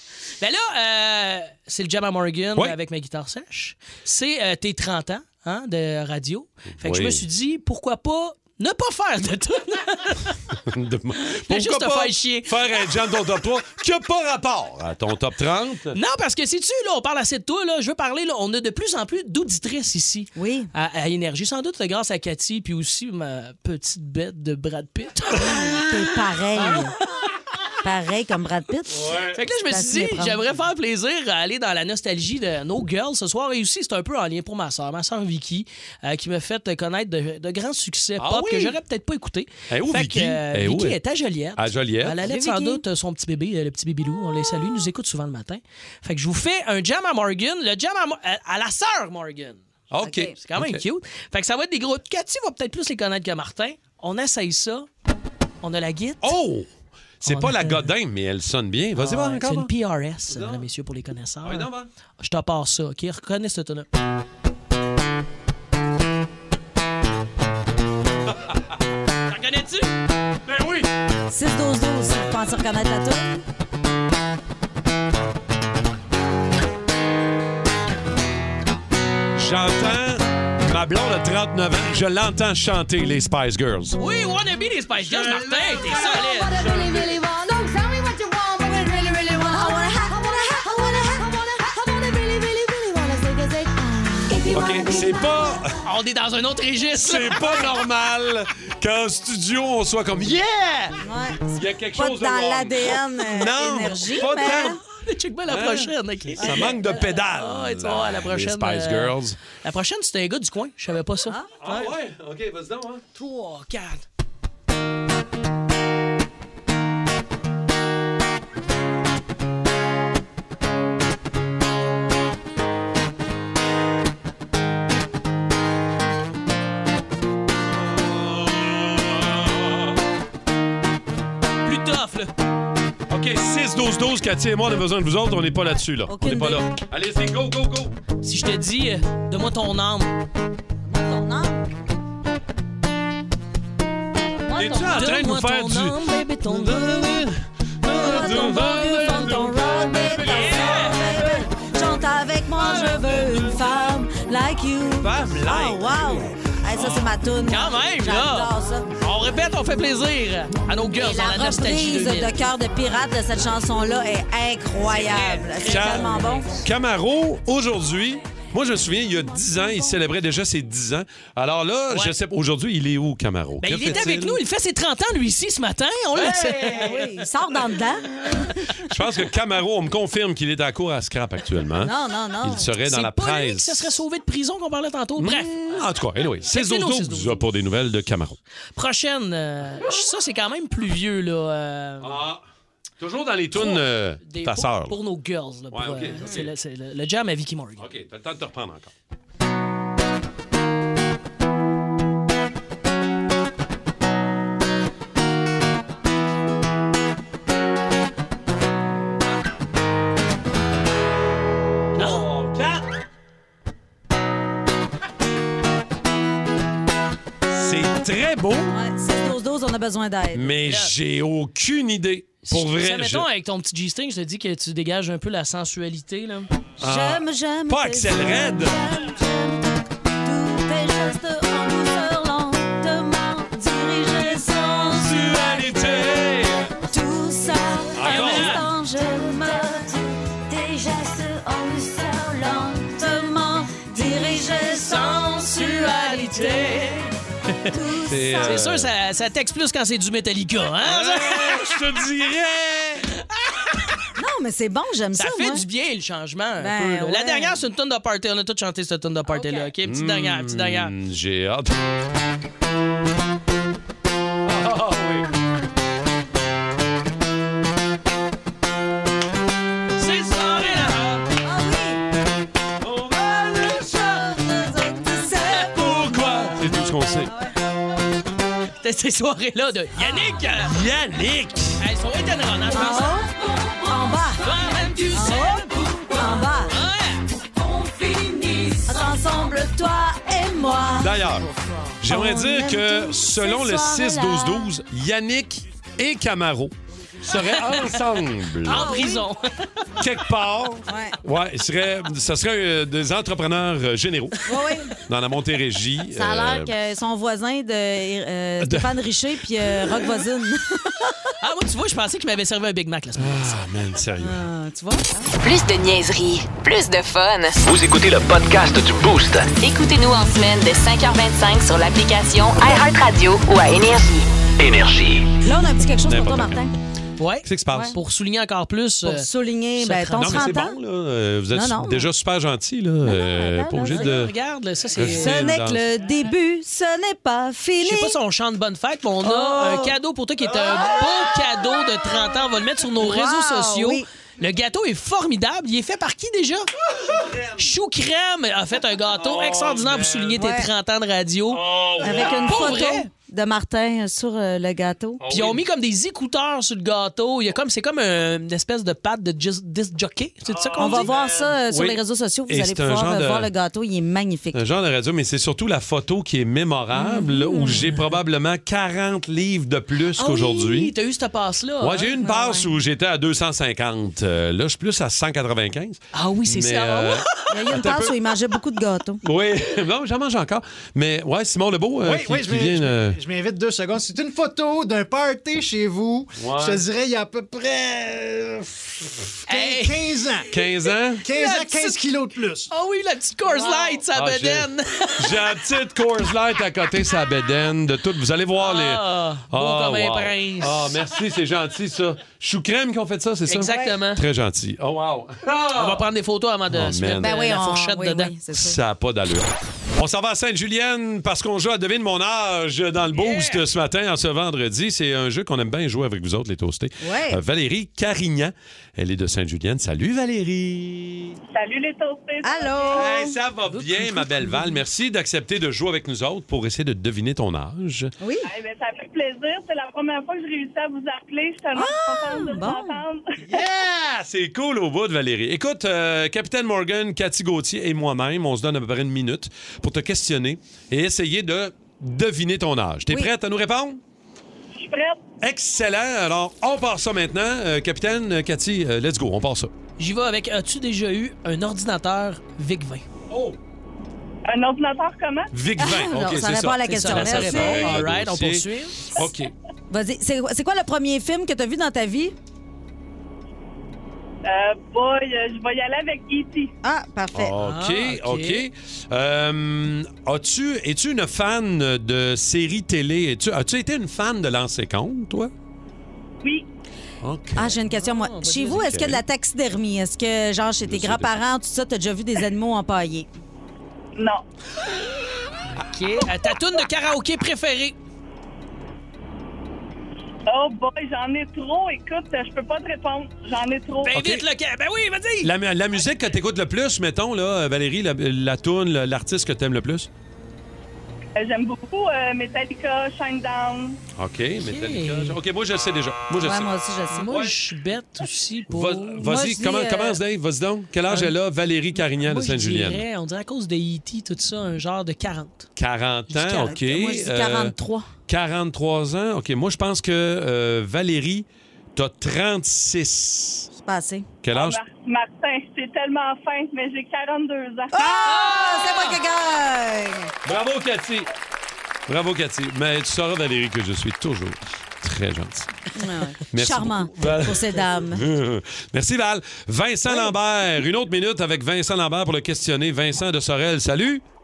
Ben là, euh, c'est le Jam à Morgan Oui. avec ma guitare sèche. C'est euh, tes 30 ans hein, de radio. Fait que je Oui. me suis dit, pourquoi pas ne pas faire de tout. Demain. juste te faire chier. faire un Jam Ton Top 3 qui n'a pas rapport à ton Top 30? non, parce que si tu là, on parle assez de toi, là, je veux parler, là, on a de plus en plus d'auditrices ici. Oui. À, à Énergie, sans doute grâce à Cathy, puis aussi ma petite bête de Brad Pitt. T'es pareil. pareil comme Brad Pitt. Fait que là, je me C'est suis facile dit, à prendre. j'aimerais faire plaisir à aller dans la nostalgie de No Girls ce soir. Et aussi, c'est un peu en lien pour ma soeur, ma soeur Vicky, euh, qui m'a fait connaître de, de grands succès Ah pop oui? que j'aurais peut-être pas écouté. Elle est où, Fait que, Vicky? euh, Elle est où, Vicky elle? est à Joliette. À Joliette. Elle allait Salut, sans Vicky. doute son petit bébé, euh, le petit bébé Bilou. On les salue, il nous écoute souvent le matin. Fait que je vous fais un jam à Morgan, le jam à, Mo- à- à la sœur Morgan. OK. C'est quand même OK. cute. Fait que ça va être des gros. Cathy va peut-être plus les connaître que Martin. On essaye ça. On a la guide. Oh! C'est On pas a- la Godin, mais elle sonne bien. Vas-y, va Ouais, C'est encore. une PRS, mesdames et messieurs, pour les connaisseurs. Je te pars ça, OK? Reconnais ce tonneau. T'en connais-tu? Ben 6-12-12, si vous pensez reconnaître la toune. J'entends ma blonde de 39 ans, je l'entends chanter les Spice Girls. Oui, Wannabe des Spice Girls, Martin, t'es Ah, solide! OK, c'est pas On est dans un autre registre! c'est pas normal qu'en studio on soit comme yeah, Ouais. il y a quelque Pas chose de dans wrong. l'ADN euh, Non, énergie, pas mais... tant. Check bien la prochaine, OK? Ça manque de pédale. Ah, ouais, tu vas voir, la prochaine, Les Spice euh, Girls. La prochaine, c'était un gars du coin. Je savais pas ça. Ah ouais, OK, vas-y donc. hein. 3, 4. hein. Plus tough, là. OK, 6 12 12 Cathy et moi on a besoin de vous autres, on n'est pas là-dessus là. on Aucune n'est pas là. Allez, c'est go go go. Si je te dis, euh, donne-moi ton âme. Ton âme. Moi, Es-tu Ah ton- Ah, en train de nous Donne-moi faire ton du âme, baby, ton Chante avec moi, je veux une femme like you. Femme like Oh, wow. Hey, ça, c'est ma toune. Quand même, là! J'adore ça. On répète, on fait plaisir à nos girls Et dans la la nostalgie reprise 2000. de Cœur de pirate de cette chanson-là est incroyable. C'est Quand- tellement bon. Camaro, aujourd'hui, moi je me souviens, il y a 10 ans, il célébrait déjà ses 10 ans. Alors là, Ouais. je sais pas, aujourd'hui, il est où, Camaro? Ben, Que il est fait-il? avec nous, il fait ses 30 ans, lui, ici, ce matin. On le sait. Ah Oui, il sort dans le dedans. Je pense que Camaro, on me confirme qu'il est à court à scrap actuellement. Non, non, non. Il serait dans C'est la pas presse. lui qui se serait sauvé de prison qu'on parlait tantôt. Bref, Mmh, En tout cas, anyway, c'est Faites-le, c'est autos pour des nouvelles de Camaro. prochaine. euh, ça, c'est quand même plus vieux, là. euh, Ah, toujours dans les tunes euh, des- ta pour, sœur. Pour nos girls, là. pour, Ouais, ok, euh, ok. C'est le, c'est le- le jam à Vicky Morgan. OK, t'as le temps de te reprendre encore. Non? C'est très beau, Ouais, 6-12-12, on a besoin d'aide. mais j'ai aucune idée. Pour Si- vrai, si, mettons, je- avec ton petit G-string, je te dis que tu dégages un peu la sensualité, là. J'aime, j'aime. pas tes Axel yeux. Red. J'aime, j'aime Tous tes gestes en douceur, lentement dirigés sans Sensualité. tout ça. Encore. Un instant, je me tes gestes en douceur, lentement dirigés sensualité. Tout C'est, ça. euh, C'est sûr, ça, ça texte plus quand c'est du Metallica, hein? Je te dirais. Non, mais c'est bon, j'aime ça. Ça fait moi. du bien, le changement. un Ben, peu, là. La ouais. dernière, c'est une tonne de party. On a tous chanté cette tonne de party-là. OK, petite dernière, petite dernière. Hmm, J'ai hâte. C'est ça, Réna. Ah oui! On va le chanter. Pourquoi? C'est tout ce qu'on sait. C'était ces soirées-là de Yannick. euh, Yannick. Elles sont étonnantes, hein, je En pense. haut, en bas, Toi-même, tu sais pourquoi. en bas. Ouais. Ensemble, toi et moi. D'ailleurs, j'aimerais On dire aime que tous selon ces le soirées-là. 6-12-12, Yannick et Camaro seraient ensemble En prison. quelque part. Ouais. Ouais, ils seraient, ça serait euh, des entrepreneurs euh, généraux Oui, oui. dans la Montérégie. Ça a l'air Euh, que son voisin de euh, Stéphane Richer puis euh, Rock Voisine. Ah, moi, tu vois, je pensais qu'il m'avait servi un Big Mac la semaine dernière. Ah, man, sérieux. Ah, tu vois? Plus de niaiserie, plus de fun. Vous écoutez le podcast du Boost. Écoutez-nous en semaine de 5h25 sur l'application iHeartRadio ou à Énergie. Énergie. Là, on a un petit quelque chose pour toi, N'importe Martin. Ouais. Qu'est-ce qui se passe? Pour souligner encore plus. Pour euh, souligner ce ben, ton trente- Non, mais c'est 30 ans. bon, là. Euh, Vous êtes Non, non. déjà super gentil, là. Euh, attends, pas obligé non, de. Regarde, là, ça, Merci. c'est. Ce n'est que Dans- le début, ce n'est pas fini. Je sais pas si on chante bonne fête, mais on a Oh. un cadeau pour toi qui est un Ah. beau cadeau de 30 ans. On va le mettre sur nos réseaux sociaux. oui. Le gâteau est formidable. Il est fait par qui déjà? Chou Crème a fait un gâteau Oh, extraordinaire pour souligner Ouais. tes 30 ans de radio. Avec une Pour photo vrai? de Martin sur euh, le gâteau. Puis ils ont mis comme des écouteurs sur le gâteau. Il y a comme, c'est comme un- une espèce de pâte de dis- disc jockey. C'est ça qu'on On va dit? voir ça euh, sur Oui. les réseaux sociaux. Vous Et allez c'est un pouvoir genre euh, de- Euh, voir le gâteau. Il est magnifique. Un genre de radio, mais c'est surtout la photo qui est mémorable, là, où j'ai probablement 40 livres de plus Ah qu'aujourd'hui. Oui, t'as eu cette passe-là. Moi, hein? j'ai eu une passe où j'étais à 250. Euh, là, je suis plus à 195. Ah oui, c'est Mais, ça. euh, Il y a une Attends un passe peu. où il mangeait beaucoup de gâteaux. oui, non, j'en mange encore. Mais ouais, Simon Lebeau, euh, Oui, qui, oui, je qui m'in- vient... je euh, m'in- je m'invite deux secondes. C'est une photo d'un party chez vous. Je te dirais, il y a à peu près euh, Hey! 15 ans. 15 ans. 15 La ans, petite- 15 kilos de plus. Ah oui, la petite Coors Light, sa Ah, bedaine. J'ai la petite Coors Light à côté, sa bédaine, de tout. Vous allez voir les... Ah, beau comme un wow. prince. Ah, merci, c'est gentil, ça. Chou crème qui ont fait ça, c'est ça? Exactement. Très gentil. Oh, wow. On va prendre des photos avant de Oh, se man. mettre Ben euh, la fourchette oui, dedans. oui, c'est sûr. Ça n'a pas d'allure. On s'en va à Sainte-Julienne parce qu'on joue à Devine mon âge dans le boost ce matin, en ce vendredi. C'est un jeu qu'on aime bien jouer avec vous autres, les toastés. Ouais. Euh, Valérie Carignan, elle est de Sainte-Julienne. Salut Valérie! Salut les toastés. Allô? Hey, ça va bien, ma belle Val. Merci d'accepter de jouer avec nous autres pour essayer de deviner ton âge. Oui. Eh ben, ça a fait plaisir. C'est la première fois que je réussis à vous appeler. Je suis tellement contente de vous Ah, bon. entendre. Yeah! C'est cool au bout de Valérie. Écoute, euh, Capitaine Morgan, Cathy Gauthier et moi-même, on se donne à peu près une minute pour te questionner et essayer de deviner ton âge. T'es Oui. prête à nous répondre? Je suis prête. Excellent. Alors, on part ça maintenant. Euh, capitaine, euh, Cathy, euh, let's go. On part ça. J'y vais avec As-tu déjà eu un ordinateur VIC 20 Oh! Un ordinateur comment? Vic 20. Ah, Non, OK, ça c'est répond ça. à la question. Ça, ça Merci. répond. Merci. All right, on Dossier. poursuit. OK. Vas-y. C'est c'est quoi le premier film que tu as vu dans ta vie? Euh, boy, euh, je vais y aller avec E.T. Ah, parfait. OK, Ah, OK. OK. Euh, as-tu, es-tu une fan de séries télé? Es-tu, as-tu été une fan de Lancé Compte, toi? Oui. OK. Ah, j'ai une question, moi. Ah, on va chez dire vous, est-ce qu'il y a de la taxidermie? Est-ce que, genre, chez tes sais grands-parents, tout ça, t'as déjà vu des animaux empaillés? Non. OK. Euh, ta tune de karaoké préférée? Oh boy, j'en ai trop. Écoute, euh, je peux pas te répondre. J'en ai trop. Ben OK. vite, le ca- Ben oui, vas-y! La, mu- la musique que t'écoutes le plus, mettons, là, Valérie, la, la toune, le- l'artiste que t'aimes le plus? Euh, J'aime beaucoup euh, Metallica, Shinedown. OK, Metallica. OK, moi, je le sais déjà. Moi, je le Ouais, sais. moi aussi, je sais. Moi, je suis bête aussi pour... Va- Moi, vas-y, je dis, comment- euh, commence, Dave. Vas-y donc. Quel âge euh, elle a, Valérie Carignan de Moi, je Sainte-Julienne? dirais, on dirait à cause de E.T., tout ça, un genre de 40. 40 ans, OK. Moi, je dis Euh, 43. 43 ans, OK. Moi, je pense que euh, Valérie, t'as 36. C'est pas assez. Quel âge? Mar- Martin, c'est tellement fin, mais j'ai 42 ans. Ah! C'est moi qui gagne! Bravo, Cathy! Bravo, Cathy. Mais tu sauras, Valérie, que je suis toujours très gentil. Merci Charmant beaucoup. Bah. Val- pour ces dames. Merci, Val. Vincent Lambert, une autre minute avec Vincent Lambert pour le questionner. Vincent de Sorel, salut!